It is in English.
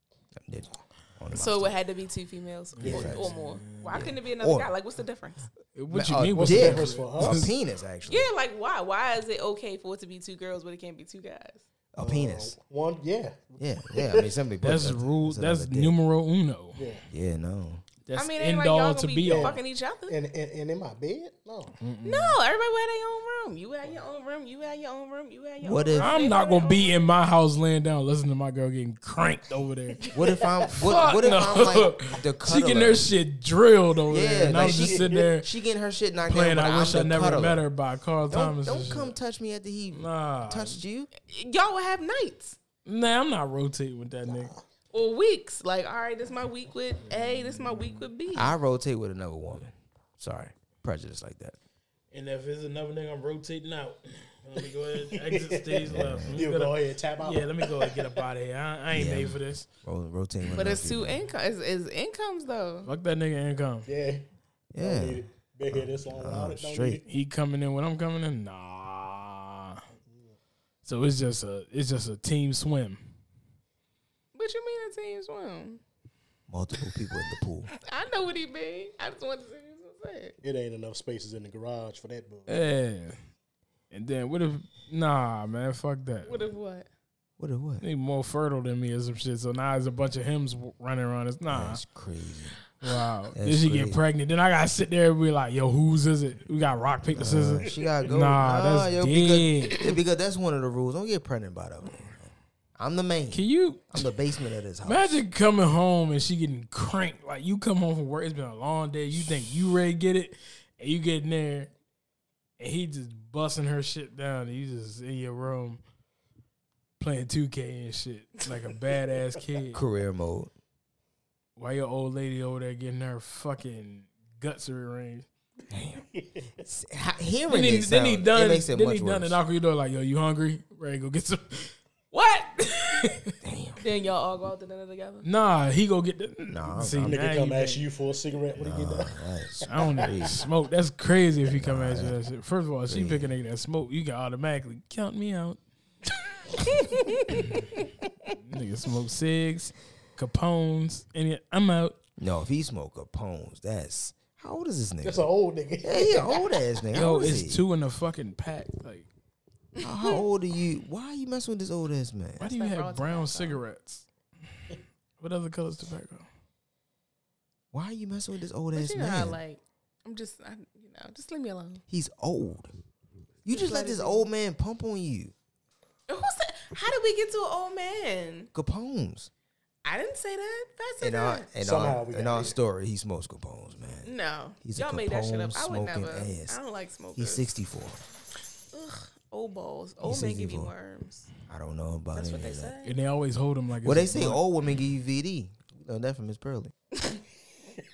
dead. Only my So it had to be two females or, Yeah. or more. Why couldn't it be another Or- guy? Like, what's the difference? What stick. you Uh, mean? What's dick. the difference for A us? penis, actually. Yeah, like why? Why is it okay for it to be two girls but it can't be two guys? A penis. One, yeah, Yeah, yeah. I mean, somebody. put Oh. That's that- rule. another That's dick. numero uno. yeah. Yeah, no. That's I mean, it ain't end like all y'all to gonna be be all. fucking each other. And, and and in my bed, no. No, everybody had their own room. You had your own room. You had your own room. You had your What own if- room. I'm They not had gonna their be own- in my house laying down listening to my girl getting cranked over there. What if I'm? What, what if no. I'm like the She cuddler? getting her shit drilled over Yeah, there, and I like was she, just sitting there She getting her shit knocked playing. down. but I wish I I'm the never cuddler. met her by Carl Don't, Thomas. and don't shit. come touch me after he Nah, touched you. Y'all would have nights. nah, I'm not rotating with that nigga. or weeks. Like, all right, this is my week with A, this is my week with B. I rotate with another woman. Sorry, prejudice like that. And if it's another nigga, I'm rotating out. Let me go ahead and exit stage left. Let me You get go up- ahead, tap out. Yeah, let me go ahead and get up out of here. I, I ain't Yeah. made for this. Ro- Rotate. with but another it's two female. income. It's, it's incomes though. Fuck that nigga income. yeah. Yeah. Need it. Been here this long. without Oh, it, don't straight. need it. He coming in when I'm coming in. Nah. So it's just a it's just a team swim. But you mean the team swim? Multiple people in the pool. I know what he mean. I just want to see what he said. It ain't enough spaces in the garage for that book. Yeah. And then what if nah man, fuck that. What if what? What? a What? He more fertile than me or some shit. So now there's a bunch of hymns w- running around. It's nah. That's crazy. wow. Then that's she crazy. get pregnant. Then I gotta sit there and be like, yo, whose is it? We got rock paper scissors. Uh, she gotta go. Nah, that's because, dead. yeah, because that's one of the rules. Don't get pregnant by that. woman. I'm the main. Can you I'm the basement of this house. imagine coming home and she getting cranked? Like you come home from work, it's been a long day. You think you ready to get it, and you get in there, and he just busting her shit down. And you just in your room playing 2K and shit like a badass kid. Career mode. While your old lady over there getting her fucking guts rearranged. S- ha- Hearing Then he, it, then he sound- done. it makes it then much he done worse. and knock on your door like, "Yo, you hungry? Ready to go get some?" What? Then y'all all go out to dinner together. Nah, he go get the. Nah, see, I'm- now Nigga you come think- ask you for a cigarette when he get done. Nah, that's- I don't even smoke. That's crazy if you come at you that shit. First of all, she pick a nigga that smoke, you can automatically count me out. nigga smoke cigs, capones, and I'm out. no, if he smoke Capone's, that's how old is this nigga? That's an old nigga. yeah, he an old ass nigga. How Yo, old is Oh, it's he? two in a fucking pack. Like, How- How old are you? Why are you messing with this old ass man? why do you have brown cigarettes? What other colors tobacco? Why are you messing with this old But ass you know how man? like I'm just I, you know just leave me alone. He's old. You just let let it this be. old man pump on you. Who said? How did we get to an old man? Capone's. I didn't say that. That's In our it. in Somehow our we in got our here. story, he smokes Capone's, man. No, He's a y'all made that shit up. Capone I would smoking never. ass. I don't like smokers. He's sixty four. Old balls. Old men give you 64. worms. I don't know about That's any what they of that. say. And they always hold them like. Well, it's they a say blunt. old women give you VD. We learned that from Miss Pearly.